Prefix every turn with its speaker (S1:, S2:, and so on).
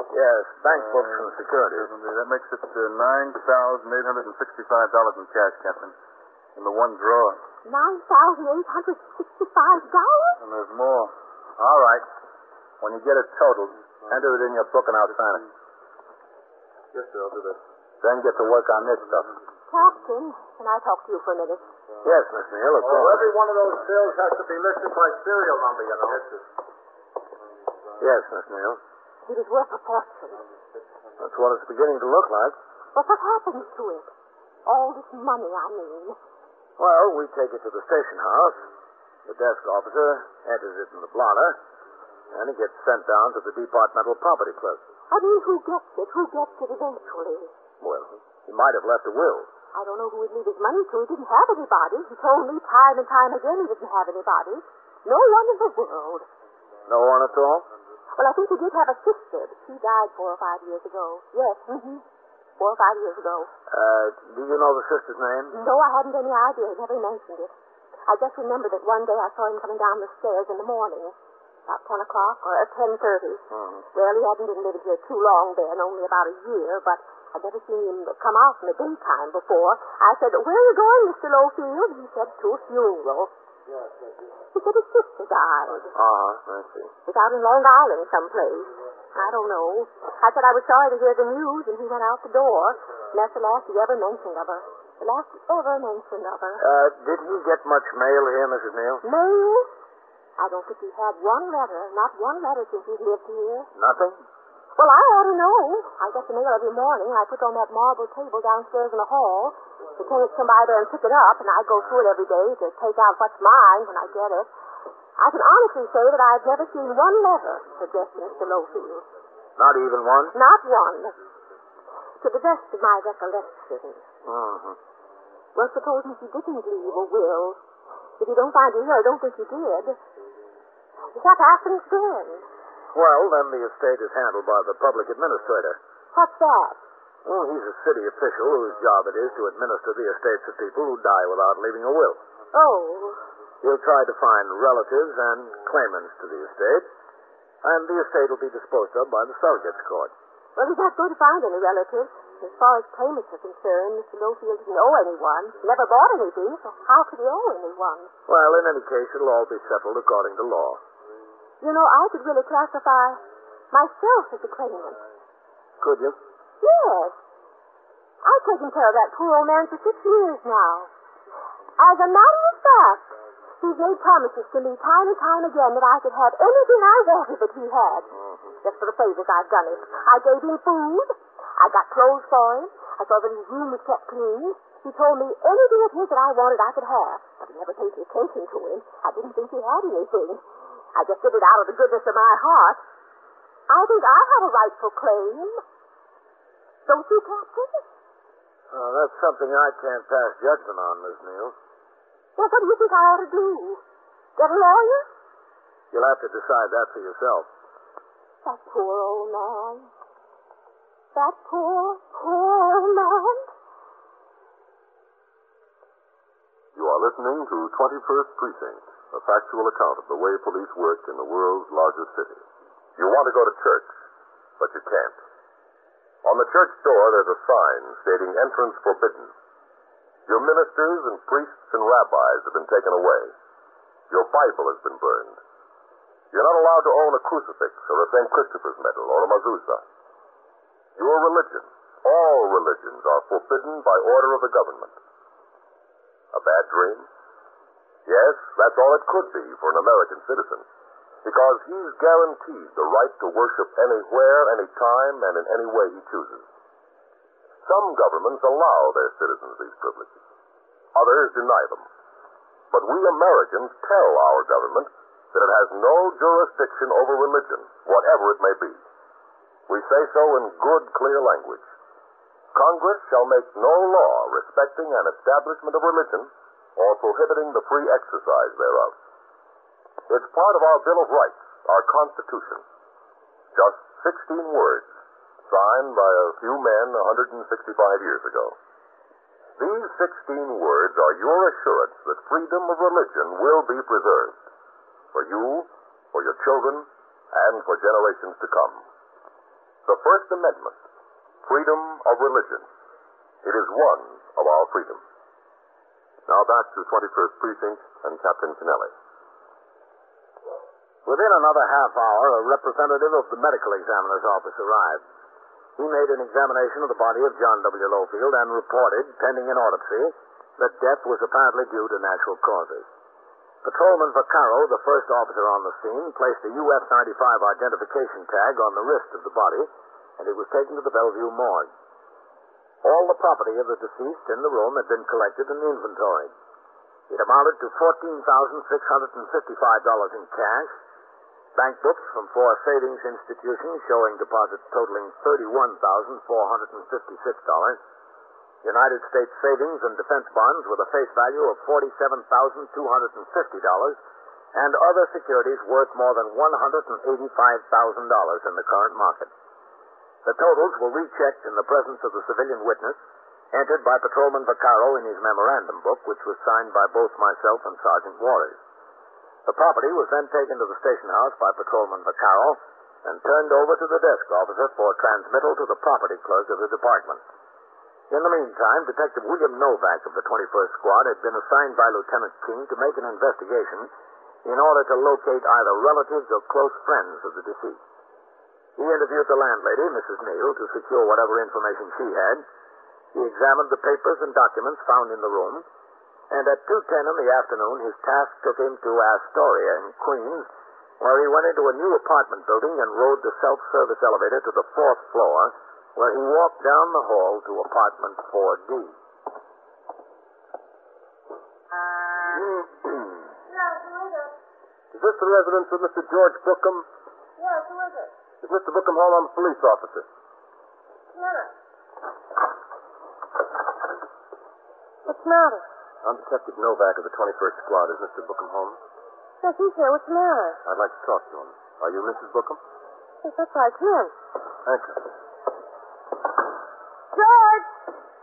S1: Yes, bank books and securities.
S2: Certainly. That makes it uh, nine thousand eight hundred and sixty-five dollars in cash, Captain, in the one drawer.
S3: Nine thousand eight hundred sixty-five dollars?
S2: And there's more.
S1: All right. When you get it totaled, enter it in your book and I'll sign it.
S2: Yes, sir, I'll do that.
S1: Then get to work on this stuff.
S3: Captain, can I talk to you for a minute?
S1: Yes, Miss Neal, of
S4: Oh,
S1: course.
S4: every one of those bills has to be listed by serial number, you know.
S1: Yes, Miss Neal.
S3: He was worth a fortune.
S1: That's what it's beginning to look like.
S3: But what happens to it? All this money, I mean.
S1: Well, we take it to the station house. The desk officer enters it in the blotter, and it gets sent down to the departmental property clerk.
S3: I mean, who gets it? Who gets it eventually?
S1: Well, he might have left a will.
S3: I don't know who he'd leave his money to. He didn't have anybody. He told me time and time again he didn't have anybody. No one in the world.
S1: No one at all?
S3: Well, I think he did have a sister, but she died four or five years ago. Yes, mm-hmm. Four or five years ago.
S1: Uh, do you know the sister's name?
S3: No, I hadn't any idea. He never mentioned it. I just remember that one day I saw him coming down the stairs in the morning, about ten o'clock or ten thirty.
S1: Hmm.
S3: Well, he hadn't been living here too long then, only about a year, but I'd never seen him come out in the daytime before. I said, Where are you going, Mr. Lowfield? He said, To a funeral. He said his sister died.
S1: Uh-huh, I see.
S3: It's out in Long Island someplace. I don't know. I said I was sorry to hear the news, and he went out the door. And that's the last he ever mentioned of her. The last he ever mentioned of her.
S1: Uh, did he get much mail here, Mrs. Neal?
S3: Mail? I don't think he had one letter, not one letter since he lived here.
S1: Nothing?
S3: Well, I ought to know. I get the mail every morning. I put it on that marble table downstairs in the hall. The tenants come by there and pick it up, and I go through it every day to take out what's mine when I get it. I can honestly say that I've never seen one letter addressed to Mr. Lowfield.
S1: Not even one?
S3: Not one. To the best of my recollection.
S1: Mm-hmm.
S3: Well, supposing he didn't leave a will. If you don't find it here, I don't think he did. What happens then?
S1: Well, then the estate is handled by the public administrator.
S3: What's that?
S1: Well, he's a city official whose job it is to administer the estates of people who die without leaving a will.
S3: Oh,
S1: He'll try to find relatives and claimants to the estate, and the estate will be disposed of by the surrogate's court.
S3: well, he's not going to find any relatives. As far as payments are concerned, Mr. Lowfield didn't owe anyone. Never bought anything, so how could he owe anyone?
S1: Well, in any case, it'll all be settled according to law.
S3: You know, I could really classify myself as a claimant.
S1: Could you?
S3: Yes. I've taken care of that poor old man for six years now. As a matter of fact, he's made promises to me time and time again that I could have anything I wanted that he had. Just for the favors I've done him. I gave him food. I got clothes for him. I saw that his room was kept clean. He told me anything of his that I wanted I could have. I never paid any attention to him. I didn't think he had anything. I just did it out of the goodness of my heart. I think I have a rightful claim. Don't you, Captain?
S1: Uh, that's something I can't pass judgment on, Miss Neal.
S3: Well, what do you think I ought to do? Get a lawyer?
S1: You'll have to decide that for yourself.
S3: That poor old man. That poor, poor old man.
S5: You are listening to 21st Precinct, a factual account of the way police work in the world's largest city. You want to go to church, but you can't. On the church door, there's a sign stating entrance forbidden. Your ministers and priests and rabbis have been taken away. Your Bible has been burned. You're not allowed to own a crucifix or a St. Christopher's medal or a mezuzah. Your religion, all religions, are forbidden by order of the government. A bad dream? Yes, that's all it could be for an American citizen. Because he's guaranteed the right to worship anywhere, anytime, and in any way he chooses. Some governments allow their citizens these privileges. Others deny them. But we Americans tell our government that it has no jurisdiction over religion, whatever it may be. We say so in good, clear language. Congress shall make no law respecting an establishment of religion or prohibiting the free exercise thereof. It's part of our Bill of Rights, our Constitution. Just 16 words, signed by a few men 165 years ago. These 16 words are your assurance that freedom of religion will be preserved for you, for your children, and for generations to come. The First Amendment, freedom of religion. It is one of our freedoms.
S1: Now back to 21st Precinct and Captain Kennelly. Within another half hour, a representative of the medical examiner's office arrived. He made an examination of the body of John W. Lowfield and reported, pending an autopsy, that death was apparently due to natural causes. Patrolman Vaccaro, the first officer on the scene, placed a UF 95 identification tag on the wrist of the body, and it was taken to the Bellevue morgue. All the property of the deceased in the room had been collected and inventoried. It amounted to $14,655 in cash, bank books from four savings institutions showing deposits totaling $31,456. United States savings and defense bonds with a face value of $47,250 and other securities worth more than $185,000 in the current market. The totals were rechecked in the presence of the civilian witness, entered by Patrolman Vaccaro in his memorandum book, which was signed by both myself and Sergeant Waters. The property was then taken to the station house by Patrolman Vaccaro and turned over to the desk officer for transmittal to the property clerk of the department. In the meantime, Detective William Novak of the 21st Squad had been assigned by Lieutenant King to make an investigation in order to locate either relatives or close friends of the deceased. He interviewed the landlady, Mrs. Neal, to secure whatever information she had. He examined the papers and documents found in the room, and at 2.10 in the afternoon, his task took him to Astoria in Queens, where he went into a new apartment building and rode the self-service elevator to the fourth floor, where he walked down the hall to apartment 4D.
S2: Mm.
S6: Yes, who is it?
S4: Is this the residence of Mr. George Bookham?
S6: Yes, who is it?
S4: Is Mr. Bookham home? I'm a police officer.
S6: Sienna. What's the matter?
S4: I'm Detective Novak of the 21st Squad. Is Mr. Bookham home?
S6: Yes, he's here. What's the matter?
S4: I'd like to talk to him. Are you Mrs. Bookham?
S6: Yes, that's right. It's him.
S4: Thank you.
S6: George!